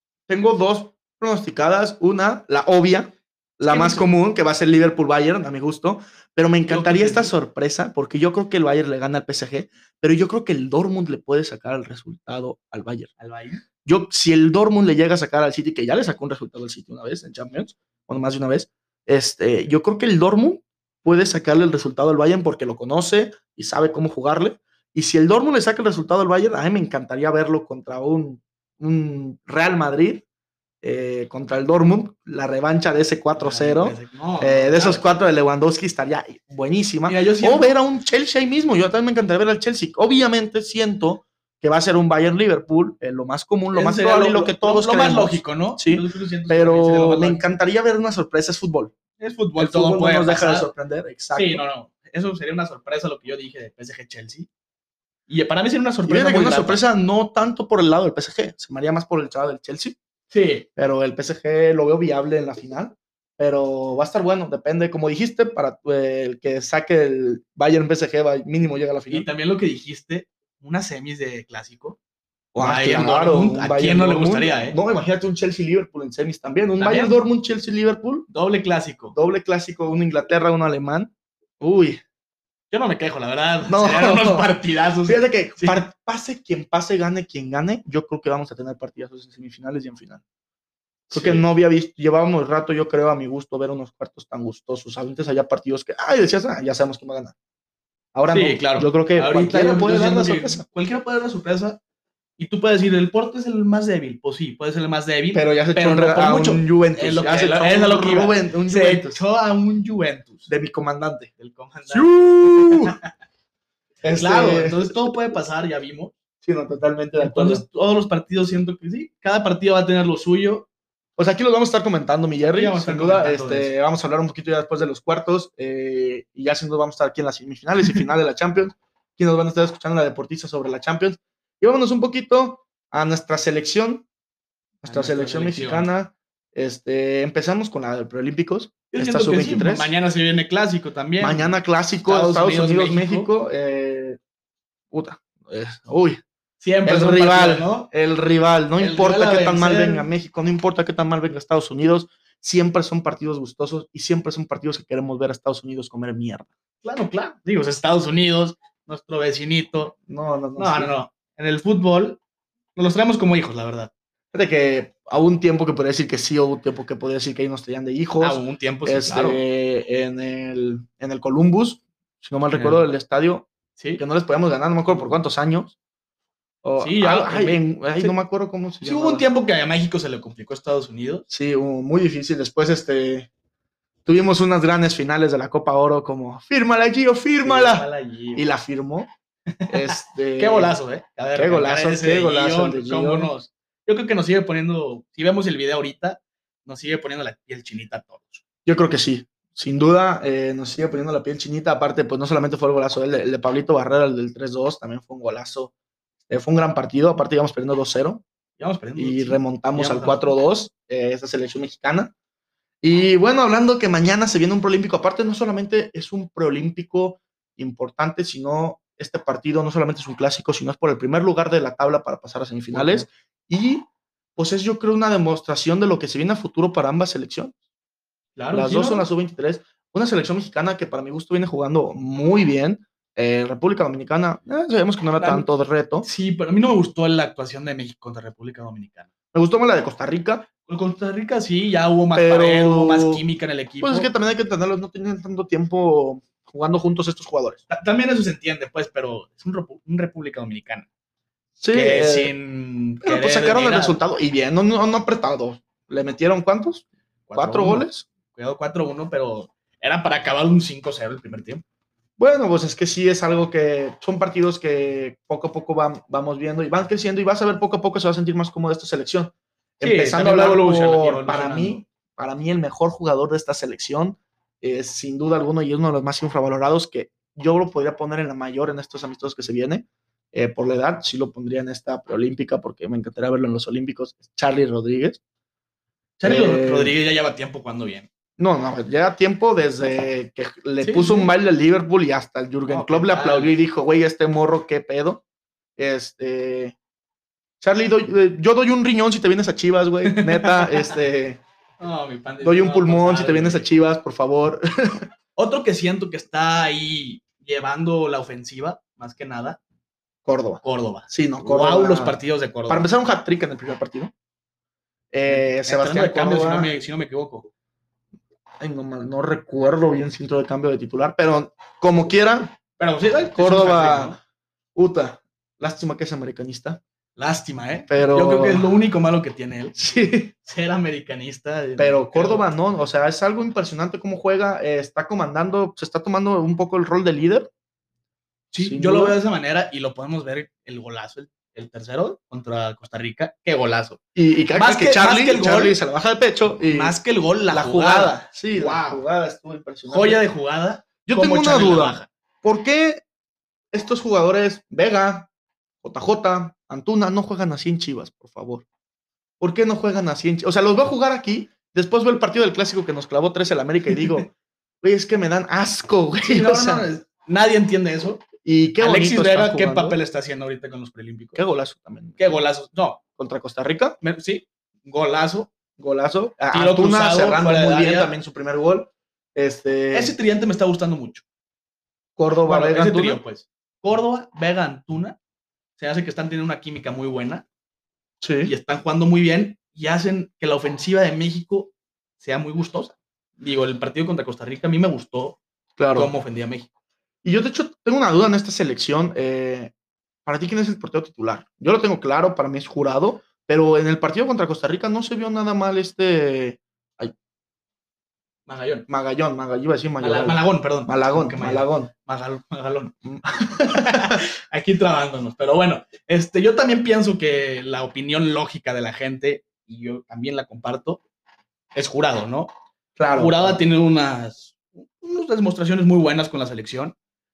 tengo dos pronosticadas. Una, la obvia, la que más no- común, que va a ser Liverpool-Bayern, a mi gusto. Pero me encantaría que esta sí. sorpresa, porque yo creo que el Bayern le gana al PSG, pero yo creo que el Dortmund le puede sacar el resultado al Bayern. Al Bayern. Yo, si el Dortmund le llega a sacar al City, que ya le sacó un resultado al City una vez en Champions, o más de una vez, este, yo creo que el Dortmund puede sacarle el resultado al Bayern porque lo conoce y sabe cómo jugarle. Y si el Dortmund le saca el resultado al Bayern, a mí me encantaría verlo contra un, un Real Madrid, eh, contra el Dortmund, la revancha de ese 4-0, pues, No, eh, de esos claro. cuatro de Lewandowski estaría buenísima. Mira, yo O siempre- ver a un Chelsea ahí mismo. Yo también me encantaría ver al Chelsea. Obviamente siento que va a ser un Bayern Liverpool, eh, lo más común, lo ese más sería probable, y lo, que todos lo más creemos. lógico, ¿no? Sí, Yo creo que siento que sería lo Pero más me lógico. encantaría ver una sorpresa, es fútbol. es fútbol, el fútbol todo puede no nos deja de pasar. sorprender. Exacto. Sí, no, no. Eso sería una sorpresa lo que yo dije de PSG Chelsea. Y para mí sería una Y sorpresa. viene muy una grata. sorpresa no tanto por el lado del PSG, se me haría más por el lado del Chelsea, Sí, pero el PSG lo veo viable en la final. Pero va a estar bueno, depende, como dijiste, para eh, el que saque el Bayern PSG, va- mínimo llega a la y final. también lo que dijiste, unas semis de clásico. O a quién, Bayern claro, Dortmund, un ¿a Bayern quién no le Dortmund. gustaría, eh? No, imagínate un Chelsea-Liverpool en semis también. Un También. Bayern Dortmund, Chelsea-Liverpool, Doble clásico. doble clásico, uno Inglaterra, uno alemán. Uy, Yo no me quejo, la verdad. No. Serían unos partidazos. fíjate que Sí. par- pase quien pase, gane quien gane, yo creo que vamos a tener partidazos en semifinales y en final. Creo que Sí. no había visto, llevábamos rato, yo creo, a mi gusto, ver unos cuartos tan gustosos. Antes había partidos que, ay, decías, "Ah, ya sabemos quién va a ganar. Ahora Sí, no. claro. Yo creo que cualquiera yo- puede yo dar la siento que sorpresa. Cualquiera puede dar la sorpresa. Y tú puedes decir, el Porto es el más débil. Pues sí, puede ser el más débil. Pero ya se Pero echó un, no re- por a mucho. un Juventus. Es lo ya que- se lo- echó es un lo que iba. Ruben- un se Juventus echó a un Juventus. de mi comandante. del comandante. ¡Siu! Este, Claro, entonces todo puede pasar, ya vimos. sí, no, totalmente de acuerdo. Entonces todos los partidos siento que sí. Cada partido va a tener lo suyo. o sea, pues, aquí los vamos a estar comentando, mi Jerry. Sí, vamos a sin estar duda, comentando este, vamos a hablar un poquito ya después de los cuartos. eh, y ya sin duda vamos a estar aquí en las semifinales y final de la Champions. Aquí nos van a estar escuchando la deportista sobre la Champions. Y vámonos un poquito a nuestra selección, nuestra, nuestra selección, selección. mexicana. Este, empezamos con la de preolímpicos. Yo Está siento que sí, sub-23. Mañana se viene clásico también. Mañana clásico, Estados, Estados Unidos, Unidos, México. eh, puta. eh, uy, Siempre El es un rival. partido, ¿no? El rival, no El importa rival a qué tan mal vencer. venga México, no importa qué tan mal venga Estados Unidos, siempre son partidos gustosos y siempre son partidos que queremos ver a Estados Unidos comer mierda. Claro, claro. Digo, es Estados Unidos, nuestro vecinito. No, no, no. No, sí. no, no. En el fútbol nos los traemos como hijos, la verdad. Fíjate que hubo un tiempo que podría decir que sí, hubo un tiempo que podría decir que ahí nos tenían de hijos. A Ah, un tiempo, sí, Este, claro. en, el, en el Columbus, si no mal En recuerdo, el- el estadio, Sí. que no les podíamos ganar, no me acuerdo por cuántos años. O- ah, Sí, ya- ay, ven, ay, sí. no me acuerdo cómo se Sí, hubo un llamaba. tiempo que a México se le complicó a Estados Unidos. Sí, hubo muy difícil. Después, este, tuvimos unas grandes finales de la Copa Oro como, fírmala, Gio, fírmala. Mala allí. Y la firmó. Este, Qué golazo, ¿eh? A ver, Qué golazo, ese qué de golazo Guión, el de cómo Guión. nos- Yo creo que nos sigue poniendo, si vemos el video ahorita, nos sigue poniendo la piel chinita a todos. Yo creo que sí. Sin duda, eh, nos sigue poniendo la piel chinita. Aparte, pues no solamente fue el golazo del- el de, Pablito Barrera, el del 3-2, también fue un golazo. Eh, fue un gran partido. Aparte, íbamos perdiendo 2-0. Y vamos perdiendo. y sí. remontamos Llegamos al a la 4-2, eh, esta selección mexicana. Y bueno, hablando que mañana se viene un preolímpico, aparte no solamente es un preolímpico importante, sino este partido no solamente es un clásico, sino es por el primer lugar de la tabla para pasar a semifinales. Y pues es yo creo una demostración de lo que se viene a futuro para ambas selecciones. Claro, las sí, dos ¿no? son la sub-23, una selección mexicana que para mi gusto viene jugando muy bien. eh, República Dominicana, eh, sabemos que no era Claro. tanto de reto. Sí, pero a mí no me gustó la actuación de México contra República Dominicana. Me gustó más la de Costa Rica, Con Costa Rica sí, ya hubo más Pero- pared, hubo más química en el equipo. Pues es que también hay que entenderlos, no tenían tanto tiempo jugando juntos estos jugadores. Ta- También eso se entiende, pues, pero es un, repu- un República Dominicana. Sí, que eh, sin. pero querer pues sacaron ni el nada. resultado y bien, no, no, no apretado. ¿Le metieron cuántos? ¿Cuatro 4-1. goles? Cuidado, 4-1, pero era para acabar un 5-0 el primer tiempo. Bueno, pues es que sí es algo que son partidos que poco a poco van, vamos viendo y van creciendo y vas a ver poco a poco se va a sentir más cómoda esta selección. Sí, Empezando a también va hablar evolucionando, por- para evolucionando. mí, para mí el mejor jugador de esta selección es sin duda alguno y es uno de los más infravalorados que yo lo podría poner en la mayor en estos amistosos que se viene. eh, por la edad, sí lo pondría en esta preolímpica porque me encantaría verlo en los olímpicos. es Charlie Rodríguez. Charly Eh, Rodríguez ya lleva tiempo jugando bien. No, no, ya tiempo desde que le Sí, puso sí. un baile al Liverpool y hasta el Jürgen No, Klopp le ¿qué tal? aplaudió y dijo, güey, este morro, qué pedo. Este. Charlie, doy- eh, yo doy un riñón si te vienes a Chivas, güey. Neta, este. No, mi pan de- Doy un no, pulmón fatal, si te vienes a güey. Chivas, por favor. Otro que siento que está ahí llevando la ofensiva, más que nada, Córdoba. Córdoba. Sí, no, Córdoba. Córdoba. Wow, los partidos de Córdoba. Para empezar, un hat trick en el primer partido. Eh, Entrando Sebastián de cambio, si Córdoba. no, me, si no me equivoco. Ay, no, mal, no recuerdo bien si entró de cambio de titular, pero como quiera, Pero sí, ay, Córdoba. es un hat-trick, ¿no? Uta. Lástima que es americanista, Lástima, ¿eh? pero. Yo creo que es lo único malo que tiene él. Sí. Ser americanista. eh, Pero Córdoba no, o sea, es algo impresionante cómo juega, eh, está comandando, se está tomando un poco el rol de líder. Sí, sin yo lo duda. veo de esa manera y lo podemos ver el golazo, el el tercero contra Costa Rica. Qué golazo. Y, y cada Más vez que, que- Charlie, más que el gol. Charlie se la baja de pecho y Más que el gol, la, la jugada. jugada. Sí, la Wow. jugada estuvo impresionante. Joya de jugada. Yo como tengo una Charlie la duda. baja. ¿Por qué estos jugadores, Vega, JJ, Antuna, no juegan así en Chivas, por favor? ¿Por qué no juegan así en Chivas? O sea, los va a jugar aquí, después veo el partido del clásico que nos clavó tres el América y digo, güey, es que me dan asco, güey. Sí, no, o no, sea, no, es- nadie entiende eso. Y qué Alexis bonito está Vega, ¿qué jugando. papel está haciendo ahorita con los preolímpicos? Qué golazo también. Qué golazos. No, Contra Costa Rica, me- sí, golazo. golazo. A- Tiro Antuna cruzado cerrando fuera de muy bien área. también su primer gol. Este, Ese tridente me está gustando mucho. Córdoba, Bueno, Vega, ese Antuna. trío, pues. Córdoba, Vega, Antuna. Se hace que están teniendo una química muy buena y Sí. están jugando muy bien y hacen que la ofensiva de México sea muy gustosa. Digo, el partido contra Costa Rica a mí me gustó Claro. cómo ofendía a México. Y yo, de hecho, tengo una duda en esta selección. eh, ¿Para ti quién es el portero titular? Yo lo tengo claro, para mí es jurado, pero en el partido contra Costa Rica no se vio nada mal este Magallón. Magallón, Magallón, iba a decir Mala- Magallón. Malagón, perdón. Malagón, Que Magallón. Malagón. Magal- Magalón. Mm. Aquí trabándonos. Pero bueno, este, yo también pienso que la opinión lógica de la gente, y yo también la comparto, es jurado, ¿no? Claro. Jurado ha tenido unas, unas demostraciones muy buenas con la selección.